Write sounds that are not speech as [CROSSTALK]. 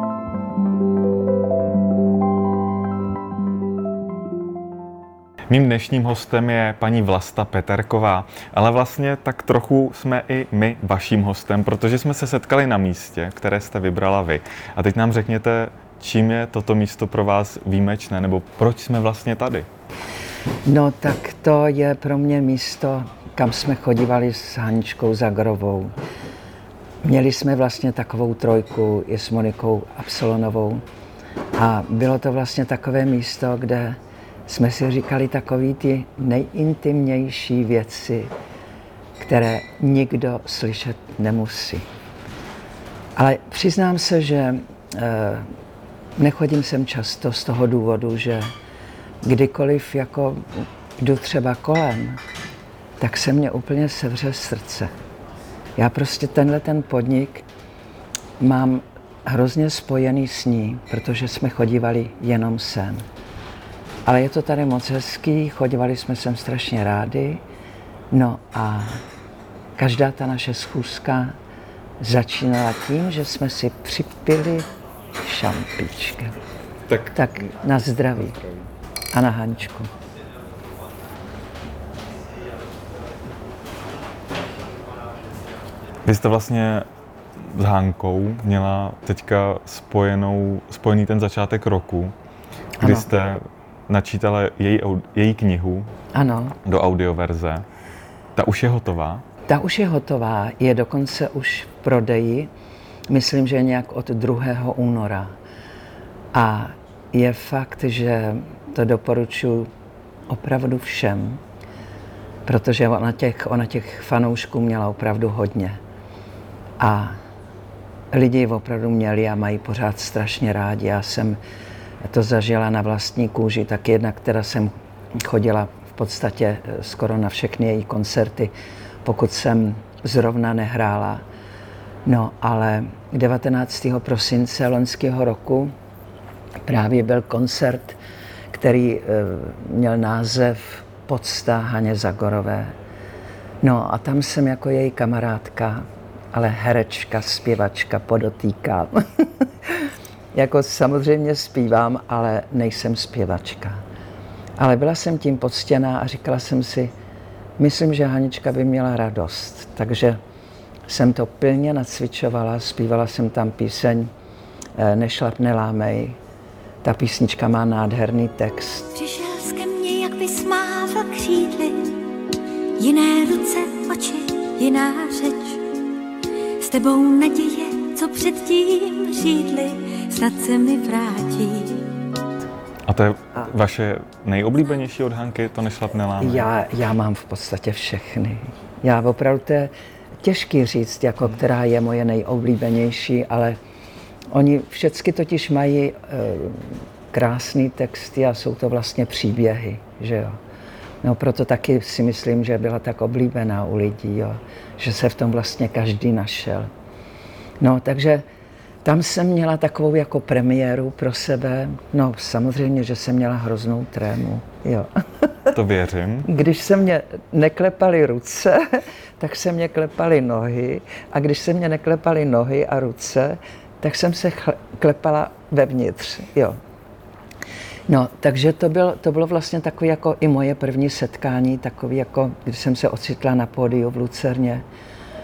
Mým dnešním hostem je paní Vlasta Peterková, ale vlastně tak trochu jsme i my vaším hostem, protože jsme se setkali na místě, které jste vybrala vy. A teď nám řekněte, čím je toto místo pro vás výjimečné, nebo proč jsme vlastně tady? No tak to je pro mě místo, kam jsme chodívali s Haničkou Zagrovou. Měli jsme vlastně takovou trojku i s Monikou Absolonovou. A bylo to vlastně takové místo, kde jsme si říkali takové ty nejintimnější věci, které nikdo slyšet nemusí. Ale přiznám se, že eh, nechodím sem často z toho důvodu, že kdykoliv jako jdu třeba kolem, tak se mě úplně sevře srdce. Já prostě tenhle ten podnik mám hrozně spojený s ní, protože jsme chodívali jenom sem. Ale je to tady moc hezký, chodívali jsme sem strašně rádi. No a každá ta naše schůzka začínala tím, že jsme si připili šampíčkem. Tak, tak na zdraví. A na Hančku. Vy jste vlastně s Hankou měla teďka spojenou, spojený ten začátek roku, kdy ano. jste načítala její, její knihu ano. do audioverze. Ta už je hotová? Ta už je hotová, je dokonce už v prodeji, myslím, že nějak od 2. února. A je fakt, že to doporučuji opravdu všem, protože ona těch, ona těch fanoušků měla opravdu hodně. A lidi opravdu měli a mají pořád strašně rádi. Já jsem to zažila na vlastní kůži, tak jedna, která jsem chodila v podstatě eh, skoro na všechny její koncerty, pokud jsem zrovna nehrála. No ale 19. prosince loňského roku právě byl koncert, který eh, měl název Podsta Haně Zagorové. No a tam jsem jako její kamarádka, ale herečka, zpěvačka, podotýkám. [LAUGHS] Jako samozřejmě zpívám, ale nejsem zpěvačka. Ale byla jsem tím poctěná a říkala jsem si, myslím, že Hanička by měla radost. Takže jsem to pilně nacvičovala, zpívala jsem tam píseň eh, Nešlap, nelámej. Ta písnička má nádherný text. Přišel ke mně, jak vysmával křídly, jiné ruce, oči, jiná řeč. S tebou naděje, co předtím řídli, snad se mi vrátí. A to je a... vaše nejoblíbenější od Hanky, to nešlapné láme? Já, já mám v podstatě všechny. Já opravdu to je těžký říct, jako hmm. která je moje nejoblíbenější, ale oni všechny totiž mají e, krásné texty a jsou to vlastně příběhy, že jo. No proto taky si myslím, že byla tak oblíbená u lidí, jo, že se v tom vlastně každý našel. No takže tam jsem měla takovou jako premiéru pro sebe. No samozřejmě, že jsem měla hroznou trému. Jo. To věřím. [LAUGHS] Když se mě neklepaly ruce, tak se mě klepaly nohy. A když se mě neklepaly nohy a ruce, tak jsem se klepala vevnitř. Jo. No, takže to bylo, to bylo vlastně takové jako i moje první setkání, takový jako, když jsem se ocitla na pódiu v Lucerně.